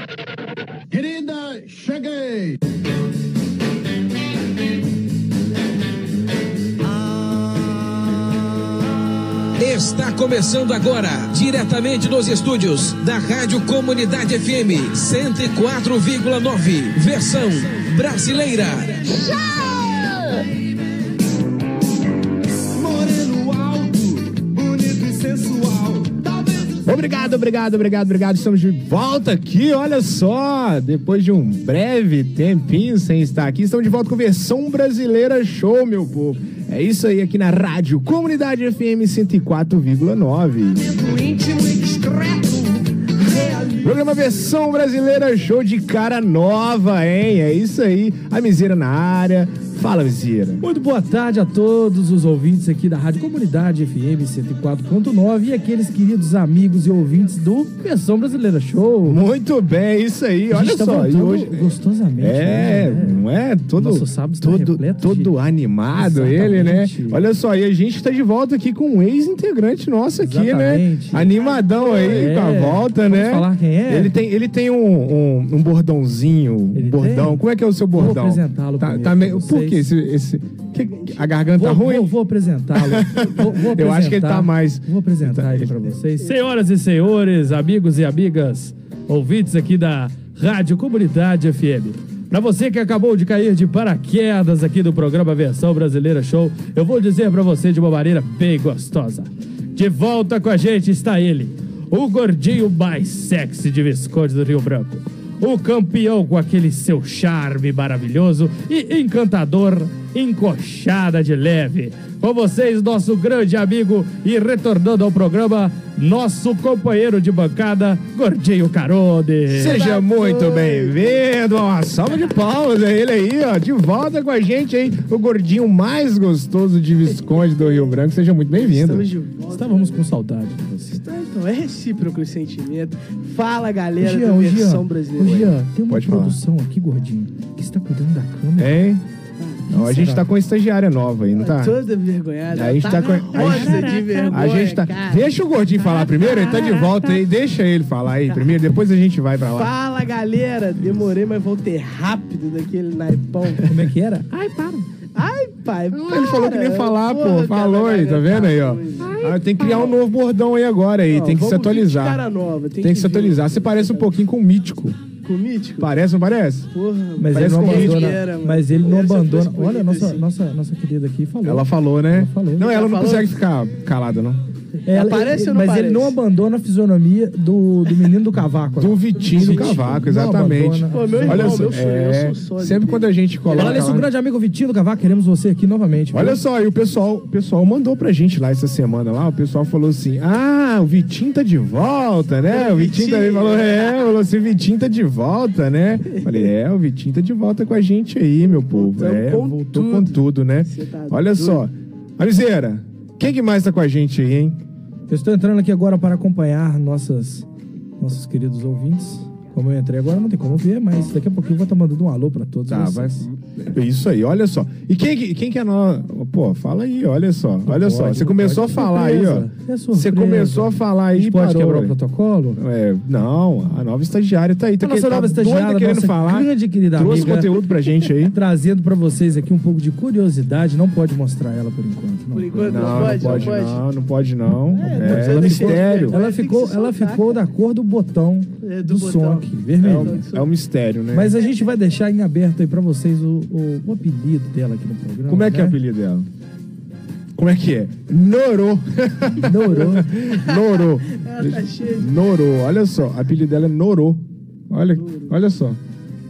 Querida, cheguei! Está começando agora, diretamente dos estúdios da Rádio Comunidade FM 104,9, versão brasileira. Moreno alto, bonito e sensual. Talvez o Obrigado, obrigado, obrigado, obrigado. Estamos de volta aqui, olha só. Depois de um breve tempinho sem estar aqui, estamos de volta com versão brasileira show, meu povo. É isso aí aqui na Rádio Comunidade FM 104,9. tempo íntimo e discreto. Realismo. Programa Versão Brasileira Show de cara nova, hein? É isso aí. A Miseira na área. Fala, Miseira. Muito boa tarde a todos os ouvintes aqui da Rádio Comunidade FM 104.9 e aqueles queridos amigos e ouvintes do Versão Brasileira Show. Muito bem, é isso aí. A gente Olha tá só, e voltando hoje gostosamente, É, né? não é? Todo, Nosso sábado está todo, repleto todo de- animado ele, né? Exatamente. Olha só, e a gente tá de volta aqui com um ex-integrante nosso aqui, Exatamente. né? Animadão aí É. com a volta, Vamos né? falar quem é? Ele tem, ele tem um, um, um bordãozinho, um Ele bordão. tem? Como é que é o seu bordão? apresentá-lo tá, primeiro tá pra meio, Por vocês. quê? Esse, esse- que- a garganta Vou, ruim? vou, vou apresentá-lo. Vou- vou Eu acho que ele tá apresentar- mais- Vou apresentar tá- ele ele- para vocês. Senhoras e senhores, amigos e amigas, ouvintes aqui da Rádio Comunidade FM. Para você que acabou de cair de paraquedas aqui do programa Versão Brasileira Show, eu vou dizer para você de uma maneira bem gostosa. De volta com a gente está ele, o gordinho mais sexy de Visconde do Rio Branco. O campeão com aquele seu charme maravilhoso e encantador, encoxada de leve. Com vocês, nosso grande amigo e retornando ao programa, nosso companheiro de bancada, Gordinho Carone. Seja muito bem-vindo. Uma salva de palmas a ele aí, ó. De volta com a gente aí, o gordinho mais gostoso de Visconde do Rio Branco. Seja muito bem-vindo. Estamos de volta. Estávamos com saudade de você. Tá, então, é recíproco o sentimento. Fala, galera Ô, do ô, Versão ô, Brasileira. Jean, tem uma Pode falar. É. produção aqui, Gordinho, que está cuidando da câmera. Hein? Hum, Não, a Será? gente tá com estagiária nova aí, não tá? Toda vergonhada. A gente tá com- a rosa gente- de vergonha, A gente tá. cara. Deixa o gordinho falar primeiro, ele tá de volta aí. Deixa ele falar aí primeiro, depois a gente vai pra lá. Tá. Fala, galera. Demorei, mas voltei rápido daquele naipão. Como é que era? Ai, para. Ai, pai, Ele falou que nem falar, pô. Porra, Falou cara, aí, tá vendo aí, ó? coisa. Ah, tem que criar um novo bordão aí agora aí. Ó, Tem que vamos se vir de atualizar. cara nova, Tem, Tem que se vir atualizar. Você parece um pouquinho com o mítico. Com o Mítico? Parece, não parece? Porra, Mas ele parece não com convite. abandona. Oliveira, mano. mas ele não Oliveira, se eu fosse abandona. bonito Olha, nossa, assim. nossa, nossa querida aqui falou. Ela falou, né? Ela falou. Não, ela não Ela consegue ficar calada, não. Ela, Aparece ele- ou não mas aparece? ele não abandona a fisionomia do, do menino do cavaco. Do né? Vitinho do Vitinho. Cavaco, Não exatamente. abandona. Pô, meu irmão, Olha só, meu sonho, é, eu sou sódio sempre dele. quando a gente coloca. Olha, esse lá- grande amigo Vitinho do cavaco, queremos você aqui novamente. viu? Olha só, e o pessoal, o pessoal mandou pra gente lá essa semana lá, o pessoal falou assim: "Ah, o Vitinho tá de volta, né?" O Vitinho também falou: "É, falou assim, o Vitinho tá de volta, né?" Falei: "É, o Vitinho tá de volta com a gente aí, meu povo. Voltamos É, com voltou tudo. com tudo, né?" Você tá Olha só. Alizeira, quem que mais tá com a gente aí, hein? Eu estou entrando aqui agora para acompanhar nossas, nossos queridos ouvintes. Como eu entrei agora, não tem como ver, mas daqui a pouquinho eu vou estar mandando um alô para todos. Tá, vai. vocês. Isso aí, olha só. E quem, que- quem que é nós? Pô, fala aí, olha só. olha só, pode, você não começou pode. a falar Surpresa, aí, ó. é surpresa. você começou a falar A aí, gente pode parou, quebrar ué. o protocolo? É, não, a nova estagiária tá aí. Tá, A nossa que- tá nova doida estagiária, querendo nossa falar. grande querida Trouxe amiga. conteúdo pra gente aí. Trazendo para vocês aqui um pouco de curiosidade, não pode mostrar ela por enquanto. não. Por enquanto, Não, não, pode, não pode. não, não pode não. É, não É, precisa deixar mistério. de- Ela Tem que ficou, se ela soltar, ficou da cara. cor do botão É, do, do som botão. aqui, É vermelho. um, é um mistério, né? né? Mas a gente vai deixar em aberto aí pra vocês o, o- o apelido dela aqui no programa. Como é que é o né? apelido dela? Como é que é? Norô. Norô. Norô. Ela tá cheia de... Norô, olha só, o apelido dela é Norô. Olha, olha só.